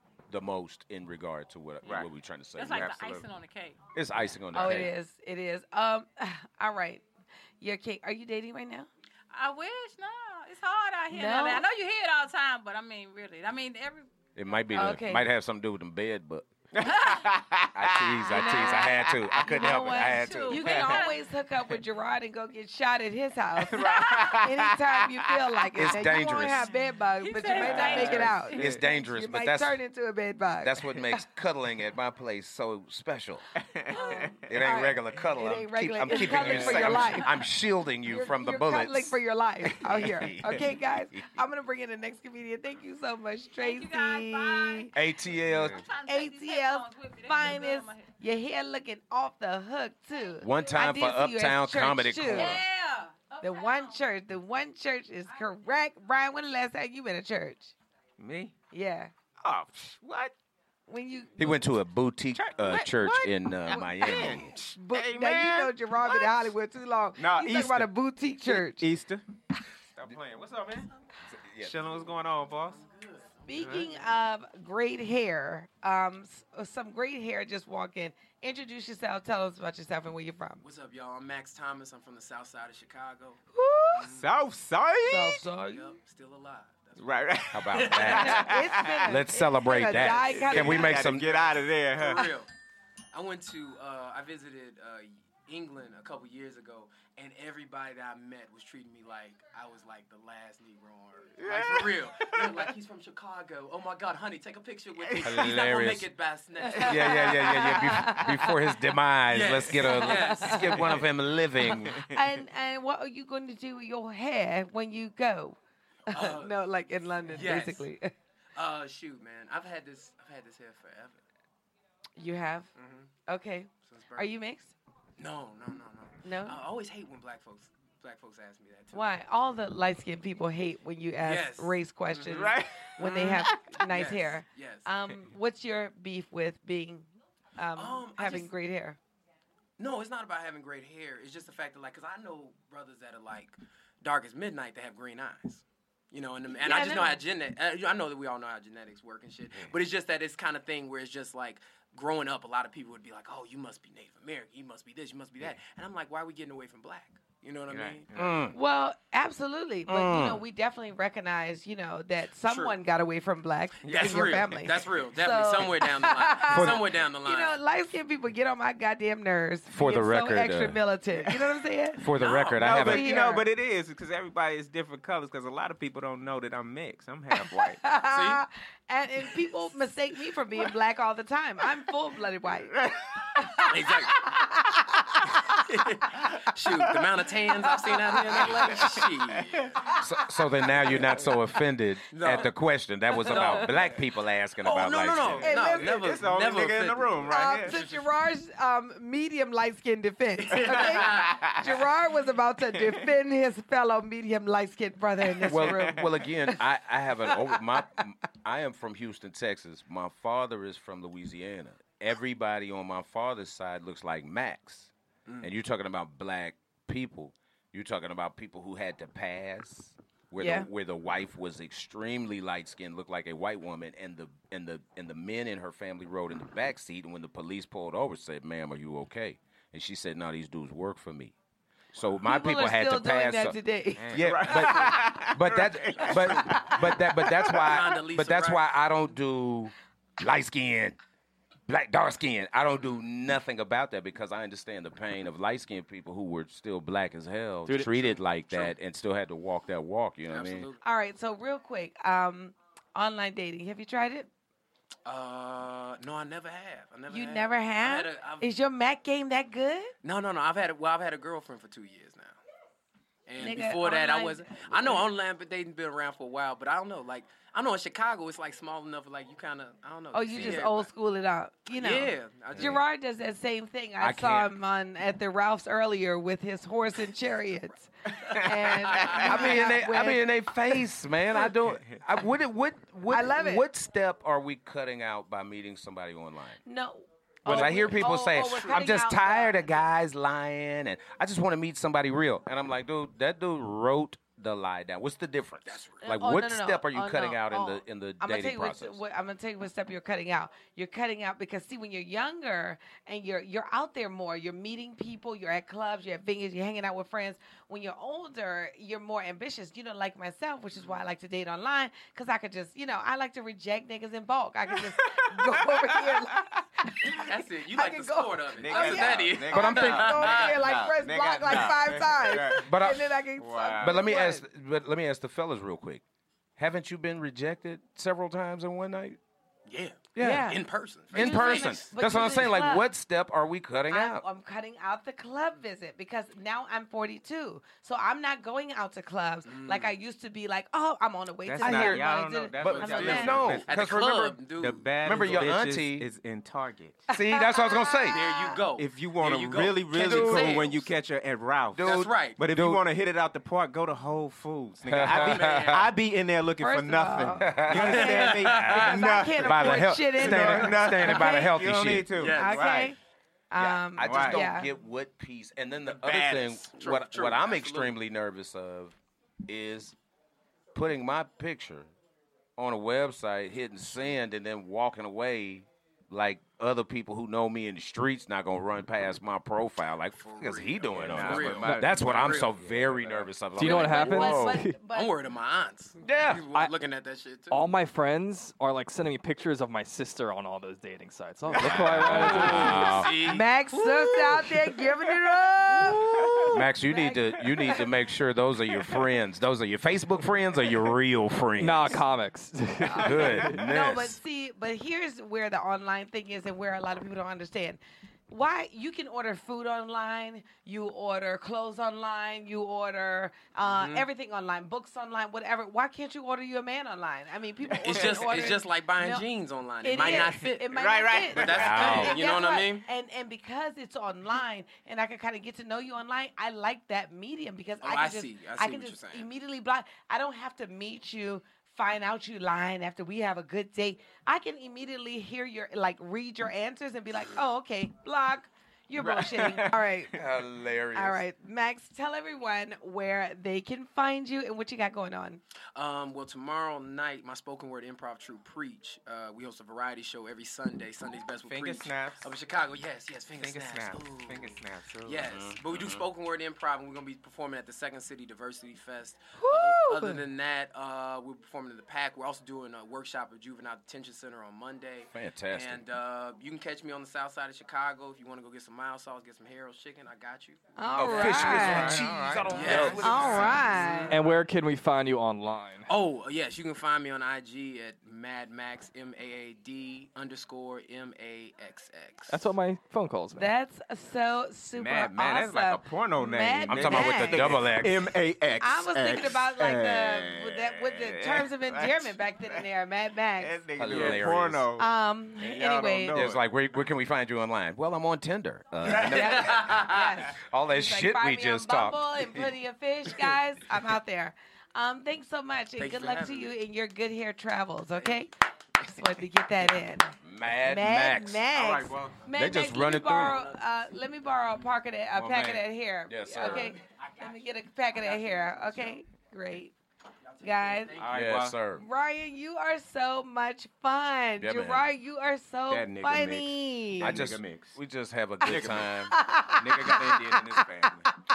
the most in regard to what Right. what we're trying to say. That's like Absolutely. the icing on the cake. it's icing on the Oh, cake. it is. It is. Um, all right. Your cake. Are you dating right now? I wish. No, it's hard out here. No. No. I know you hear it all the time, but I mean, really, I mean, every It might be. The, Okay. Might have something to do with them bed, but I tease. I tease. I had to. I couldn't You know help it. I what? had Shoot. to. You can always hook up with Gerard and go get shot at his house. Anytime you feel like it. It's Now, You won't dangerous. have bed bugs, He but you said may it's not make it dangerous. out. It's dangerous, You but might that's turn into a bed bug. that's what makes cuddling at my place so special. It ain't Oh. all right. regular cuddle. It I'm, ain't keep- regular. I'm It's keeping cuddling you for safe. your life. I'm, I'm shielding you You're- from the you're bullets. cuddling for your life out here. Okay, guys? I'm going to bring in the next comedian. Thank you so much, Thank Tracy. you guys. Bye. ATL I'm trying to take these ATL headphones with me. They feel good on finest. my head. Your hair looking off the hook too. One time did for see you at Uptown church, Comedy too. Corner. Yeah. The Uptown. one church, the one church is correct. Brian, when the last time you been to church? Me? Yeah. Oh, psh, what? When you He went to a boutique Church- uh, what- church what? in uh, Miami. Man, psh, but hey, now you man. know Gerard been in What? Hollywood too long. Nah, you talking about Easter. E- a boutique church. Easter. Stop playing. What's up, man? Yeah. Chilling. What's going on, boss? Speaking of great hair, um, s- some great hair just walk in. Introduce yourself. Tell us about yourself and where you're from. What's up, y'all? I'm Max Thomas. I'm from the south side of Chicago. South side. So sorry. Yup, still alive. That's Right, right. How about that? Let's celebrate that. Can we make Gotta some- Get out of there, for huh? real. I went to, uh, I visited uh, England a couple years ago, and everybody that I met was treating me like I was like the last Negro on earth. Like, for real. They were like, he's from Chicago. Oh my God, honey, take a picture with me. He's not going to Hilarious. make it past next. yeah, yeah, yeah, yeah, yeah. Bef- before his demise, Yes. let's get a Yes. let's get one of him living. And and what are you going to do with your hair when you go? Uh, no, like in London, yes. basically. Uh, shoot, man. I've had this, I've had this hair forever. You have hmm okay. Since birth. Are you mixed? No, no, no, Uh, No. no. I always hate when black folks, black folks ask me that too. Why? All the light skinned people hate when you ask Yes. Mm-hmm. race questions right. when they have nice Yes, hair. Yes. Um, what's your beef with being um, Um, I having just- great hair? No, it's not about having great hair. It's just the fact that, like, because I know brothers that are like dark as midnight that have green eyes. You know, and, and Yeah, I just I know know. how genet. Uh, you know, I know that we all know how genetics work and shit. But it's just that it's kind of thing where it's just like growing up, a lot of people would be like, "Oh, you must be Native American. You must be this. You must be that." And I'm like, "Why are we getting away from black?" You know what I Right. mean? Mm. Well, absolutely, but you know Mm. we definitely recognize you know that someone got away from black That's in your real. family. That's real. Definitely So- somewhere down the line. For- somewhere down the line. you know, light skinned people get on my goddamn nerves. For being the record, so extra uh, militant. You know what I'm saying? For the record, I No, have but a you know, Here. but it is because everybody is different colors. Because a lot of people don't know that I'm mixed. I'm half white. and, and people mistake me for being black all the time. I'm full blooded white. exactly. Shoot, the amount of tans I've seen out here in LA. Shit. so, so then now you're not so offended No. at the question that was about black people asking Oh about no, no, no, light Hey, no, listen, never, It's the only never nigga in the offended. room Um, right to here. Gerard's um, medium light skin defense, okay? Gerard was about to defend his fellow medium light skinned brother in this Well, room. well, again, I, I have an over my. I am from Houston, Texas. My father is from Louisiana. Everybody on my father's side looks like Max, and you're talking about black people. You're talking about people who had to pass, where Yeah. the, where the wife was extremely light skinned, looked like a white woman, and the and the and the men in her family rode in the back seat. And when the police pulled over, said, "Ma'am, are you okay?" And she said, "No, these dudes work for me." So my people, are had still to pass. doing that so- today. yeah, but but that but but that but that's why Condoleezza but that's Rice. why I don't do light skin, black dark skin. I don't do nothing about that because I understand the pain of light skinned people who were still black as hell, Dude, it- treated like that, and still had to walk that walk. You know what I mean? Absolutely. All right, so real quick um, online dating. Have you tried it? Uh, no, I never have. I never. You have. never I've have? had a- I've- Is your Mac game that good? no, no, no. I've had. a- Well, I've had a girlfriend for two years now. And Nigga, before that, I online- wasn't. I know online, but they've been around for a while. But I don't know. Like I know in Chicago, it's like small enough. Like you kind of, I don't know. Oh, you see just everybody. old school it out. You know. Yeah. I just- Gerard does that same thing. I, I saw can't. him on at the Ralph's earlier with his horse and chariots. and I mean, in they, I with- mean, in their face, man. I don't. I, what, what, what, I love it. What step are we cutting out by meeting somebody online? no. Because Oh, I hear we- people oh, saying, oh, we're "I'm just cutting out tired the- of guys lying, and I just want to meet somebody real." And I'm like, "Dude, that dude wrote the lie down. What's the difference? Like, Oh, what no, no, no. step are you Oh, cutting no. out in Oh. the in the I'm gonna tell dating you process?" What, what, I'm gonna tell you what step you're cutting out. You're cutting out because see, when you're younger and you're you're out there more, you're meeting people, you're at clubs, you're at venues, you're hanging out with friends. When you're older, you're more ambitious. You know, like myself, which is why I like to date online because I could just, you know, I like to reject niggas in bulk. I could just go over here. Like, That's it. You I like can the go- sport of it. Nigga, Oh, That's yeah. what that is. But I'm thinking- Go over here, oh, like, press block, like, five times. But I- and then I can. Wow. but let me What? ask. But let me ask the fellas real quick. Haven't you been rejected several times in one night? Yeah. Yeah. In person. In But you person. didn't- but That's you what I'm didn't saying. Like, club. what step are we cutting I'm, out? I'm cutting out the club visit because now I'm 42, so I'm not going out to clubs Mm. like I used to be. Like, oh, I'm on the way That's to not- the y'all don't know. That's But what y'all there's do. no, At the because remember, club, dude. The baddest Remember your bitches auntie- is in Target. see, that's what I was gonna say. There you go. If you There want to you go. really, really Catch cool sales. when you catch her at Ralph's. Dude. That's right. But if you want to hit it out the park, go to Whole Foods. Nigga. I, be, Man. I be in there looking First for of nothing. all, you understand me? because I Nothing. can't By the afford hell- shit in standing- there. standing by the healthy You don't shit. need to. Yeah. Okay. Right. Yeah, Um, I just Right. don't yeah. get what piece. And then the, The other baddest. thing, True, what true, what I'm absolutely. extremely nervous of is putting my picture on a website, hitting send, and then walking away like other people who know me in the streets not gonna run past my profile. Like, fuck is he doing For on this? real. But That's what For I'm real. so very nervous of. Do you know what Like, happens? whoa. But, but, but, I'm worried of my aunts. Yeah. People I- looking at that shit too. All my friends are like sending me pictures of my sister on all those dating sites. Oh, look who I ran into. See? Max Sus out there giving it up. Max, you need to you need to make sure those are your friends. Those are your Facebook friends or your real friends. Nah, comics. Goodness. No, but see, but here's where the online thing is, and where a lot of people don't understand. Why you can order food online, you order clothes online, you order uh, Mm-hmm. everything online, books online, whatever. Why can't you order you a man online? I mean, people. It's order- just order- it's just like buying No, jeans online. It, it might is. not fit. It might Right, not right. fit. But that's Wow. the thing. And You guess know what I what? mean? And and because it's online, and I can kind of get to know you online, I like that medium because Oh, I can I just see. I can see what you're just saying. immediately block. I don't have to meet you, find out you lying after we have a good date. I can immediately hear your like read your answers and be like, oh okay, block. You're bullshitting. All right. hilarious. All right, Max, tell everyone where they can find you and what you got going on. Um, well, tomorrow night, my spoken word improv troupe preach. Uh, we host a variety show every Sunday. Sunday's best with Finger preach. snaps. Up in Chicago, yes, yes, finger, Finger snaps. snaps. Ooh. Finger snaps. Ooh. Mm-hmm, Yes, but we do spoken word improv, and we're gonna be performing at the Second City Diversity Fest. Woo! Other than that, uh, we're performing in the pack. We're also doing a workshop at Juvenile Detention Center on Monday. Fantastic. And uh, you can catch me on the South Side of Chicago if you want to go get some mild sauce, get some Harold's chicken. I got you. Oh, All right. Fish with Alright, cheese. I alright. don't Yes. know. All right. and where can we find you online? Oh yes, you can find me on IG at Mad Max M A A D underscore M A X X. That's what my phone calls me. That's so super Mad, man, that's awesome. like a porno name. Mad nigga. I'm talking about with the double X. M A X. I was thinking about like the with that with the terms of endearment back then and there, Mad Max. That nigga doing Hilarious. porno. Um. y'all don't Anyway, know It's like, where, where can we find you online? Well, I'm on Tinder. Uh, yes. all that It's like, shit find we me just on talked. Bumble And plenty of fish, guys. I'm out there. Um. Thanks so much, and Thank you good for luck to having you me. in your good hair travels. Okay. Just wanted to get that in. Mad, Mad Max. All Max. right, well, Mad They just Max, let run me it through. borrow, Uh, let me borrow a, pack of that, a My pack of man. that hair. Yes, sir. Okay. Let me get a pack of that hair. Okay. Great. Guys, all right, well. Yes, sir. Ryan, you are so much Yeah, fun. man. Gerard, you are so That nigga mix. funny. I Nigga just, mix. we just have a good Nigga time. nigga got Indian in his family.